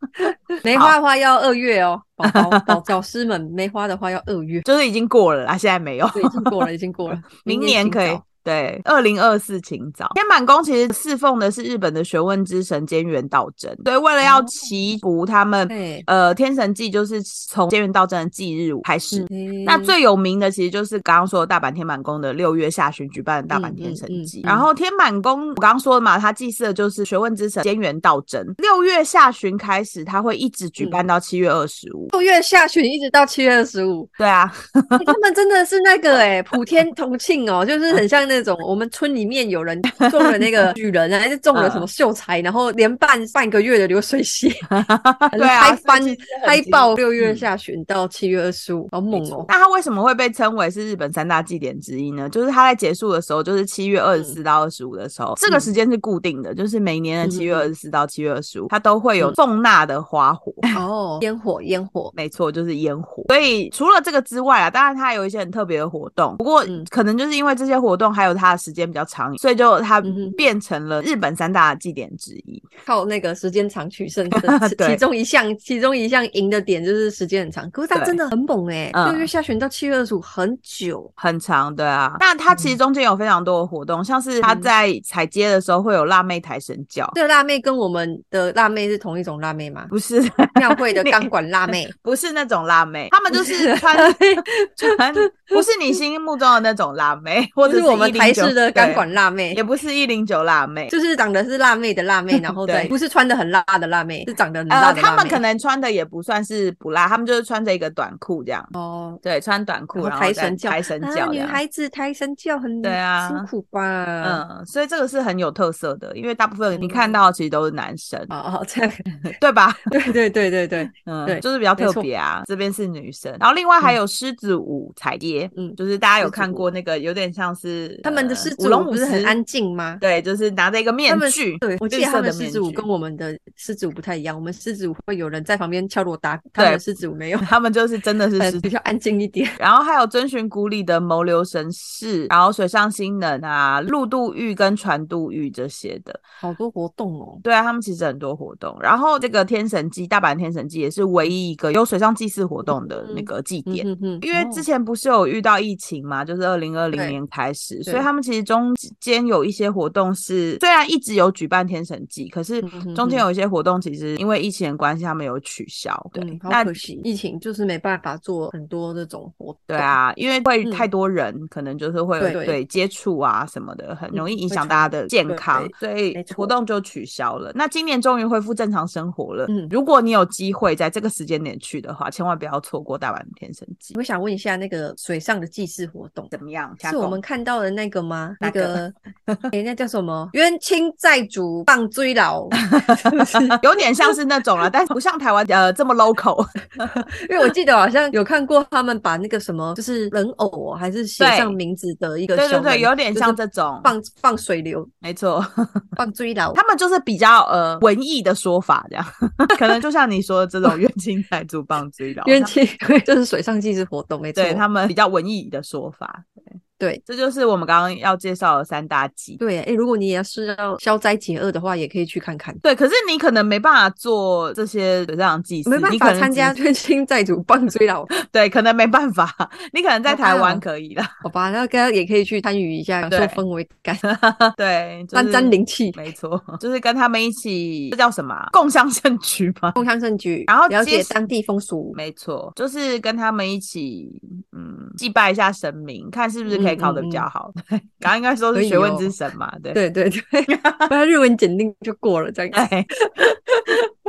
梅花的话要二月哦，宝 宝宝教师们，梅花的话要二月，就是已经过了啦，现在没有，对，已经过了，已经过了， 明年年可以请。对，二零二四清早，天满宫其实侍奉的是日本的学问之神菅原道真，所以为了要哦祈福他们早，，哎，呃，天神祭就是从菅原道真的忌日开始，那那最有名的其实就是刚刚说的大阪天满宫的六月下旬举办的大阪天神嗯祭。嗯嗯然后天满宫，我刚刚说的嘛，它祭祀的就是学问之神菅原道真。六月下旬开始，它会一直嗯举办到七月二十五。六月下旬一直到七月二十五，对啊，哎他们真的是那个哎、普天同庆哦，就是很像那种我们村里面有人中了那 个举人啊，还是中了什嗯么秀才，然后连办半个月的流水 席，对啊，嗨翻所以其实很嗨精爆！六月嗯下旬到七月二十五，好猛哦！那它为什么会被称为是日本三大祭典之一呢？就是它在结束的时候，就是七月二十四到二十五的时候，这个时间是固定的，就是每年的七月嗯嗯二十四到七月二十五，它都会有奉纳的花火。 哦，烟火烟火，没错，就是烟火。所以除了这个之外啊，当然它有一些很特别的活动，不过嗯可能就是因为这些活动还有它的时间比较长，所以就它嗯哼变成了日本三大祭典之一。靠那个时间长取 胜的其对其中一项，其中一项赢的点就是时间很长，可是它对真的很猛哎、嗯六月下旬到七月二十五很久，很长，对啊。那它其实中间有非常多的活动，像是它嗯在踩街的时候会有辣妹抬神轿，这个辣妹跟我们的辣妹是同一种辣妹吗？不是庙会的钢管 辣妹，不是那种辣妹，他 们就是穿穿，不是你心目中的那种辣妹，或不者是我们109台式的钢，对管辣妹也，不是一零九辣妹，就是长得是辣妹的辣 妹，然后再对不是穿的很辣的辣妹，是长得很辣呃，的他辣们妹。可能穿的也不算是不辣，他们就是穿着一个短裤这样，哦，对，穿短裤然后然后抬再神轿抬神啊，轿这女样。孩子抬神轿很对啊辛苦吧？嗯，所以这个是很有特色的，因为大部分你啊嗯看到的其实都是男生，哦哦，这样， 对吧？对对对对 对，嗯，对就是比较没特错别啊。这边是女生，然后另外还嗯有狮子舞彩街，嗯就是大家有狮子看舞过那个，有点像是他们的呃狮舞子舞龙舞不是很狮安静吗？对，就是拿着一个面他们具，对我记绿得他色们的狮面子舞具跟我们的狮子舞不太一样，我们狮子舞会有人在旁边敲锣打鼓，他们对的狮子舞没有，他们就是真 的是狮呃子 比较安静一点。然后还有遵循古礼的谋流神事，然后水上新人啊、陆渡浴跟船渡浴这些的。好多活动哦，对啊，他们其实很多活动。然后这个天神祭，大阪天神祭也是唯一一个有水上祭祀活动的那个祭嗯典。哼哼，因为之哦前不是有遇到疫情嘛，就是二零二零对年开始，所以他们其实中间有一些活动是虽然一直有举办天神祭，可嗯是中间有一些活动其实因为疫情的关系，他们有取消。对，嗯、好可惜，疫情就是没办法做很多这种活动。对啊，因为会太多人，嗯、可能就是会对接触啊什么的，嗯很容易影响大家的健康，所以活动就取消了。那今年终于恢复正常生活了。嗯，如果你有机会在这个时间点去的话，千万不要错过大阪天神祭。我想问一下，那个水上的祭祀活动怎么样？是我们看到的那个吗？那个， 哎，那叫什么？冤亲债主棒追牢， 呃有点像是那种了，但不像台湾呃这么 local。因为我记得好像有看过他们把那个什么，就是人偶啊还是写上名字的一个，对对对，有点像这种放放水流，没错， 放追牢。他们就是比较呃文艺的说法，这样 可能就像你说的这种冤 亲债主棒追牢，冤亲就是水上祭祀活动，没错，对他们比较文艺的说法。对对，这就是我们刚刚要介绍的三大祭。对，哎，如果你也是要消灾解厄的话，也可以去看看。对，可是你可能没办法做这些这样祭祀，没办法参加 冤亲债主棒追老。对，可能没办法。你可能在台湾可以啦。好吧，那大家也可以去参与一下，感受氛围 感。对，沾沾灵气。没错，就是跟他们一起，这叫什么？共襄盛举吗？共襄盛举，然后了解当地风俗。没错，就是跟他们一起，嗯，祭拜一下神明，看是不是。可嗯以考的比较好，对，刚刚应该说是学哦问之神嘛，对，对对 对，他日文检定就过了，这样。